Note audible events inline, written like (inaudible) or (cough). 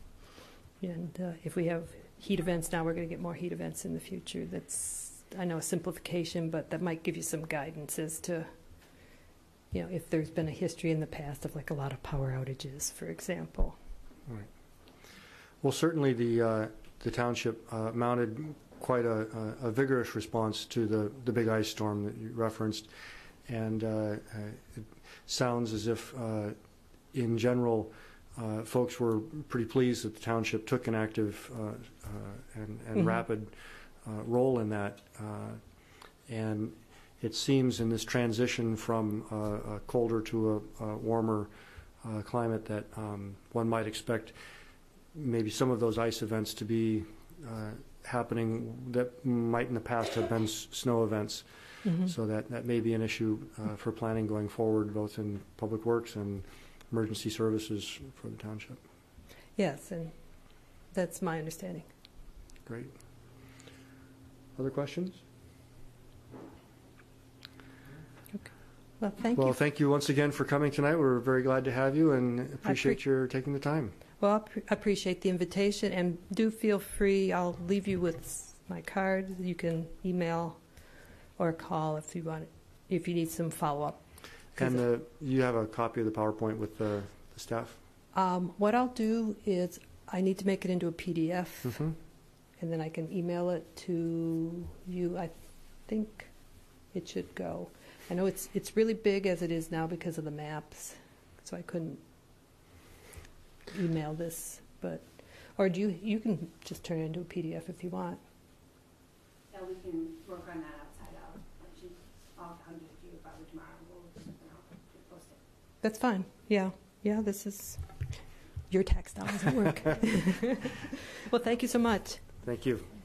And uh, if we have heat events now, we're going to get more heat events in the future. That's, I know, a simplification, but that might give you some guidance as to, you know, if there's been a history in the past of like a lot of power outages, for example. Well, certainly the, uh, the township uh, mounted quite a, a vigorous response to the, the big ice storm that you referenced. And uh, uh, it sounds as if, uh, in general, uh, folks were pretty pleased that the township took an active uh, uh, and, and Mhm. rapid uh, role in that. Uh, and it seems in this transition from uh, a colder to a, a warmer uh, climate that um, one might expect maybe some of those ice events to be uh, happening that might in the past have been s- snow events. Mhm. So that, that may be an issue uh, for planning going forward, both in public works and emergency services for the township. Yes, and that's my understanding. Great. Other questions? Well, thank Well, you. Well, thank you once again for coming tonight. We're very glad to have you and appreciate appre- your taking the time. Well, I pre- appreciate the invitation, and do feel free, I'll leave you with my card. You can email or call if you want, if you need some follow-up. 'Cause, And uh, you have a copy of the PowerPoint with the, the staff? Um, what I'll do is, I need to make it into a PDF, Mm-hmm. and then I can email it to you. I think it should go. I know it's, it's really big as it is now because of the maps, so I couldn't email this, but, or do you, you can just turn it into a PDF if you want. Yeah, we can work on that outside out. Actually, I'll come to you probably tomorrow. We'll, you know, post it. That's fine, yeah, yeah, this is your tax dollars at work. (laughs) (laughs) Well, thank you so much. Thank you.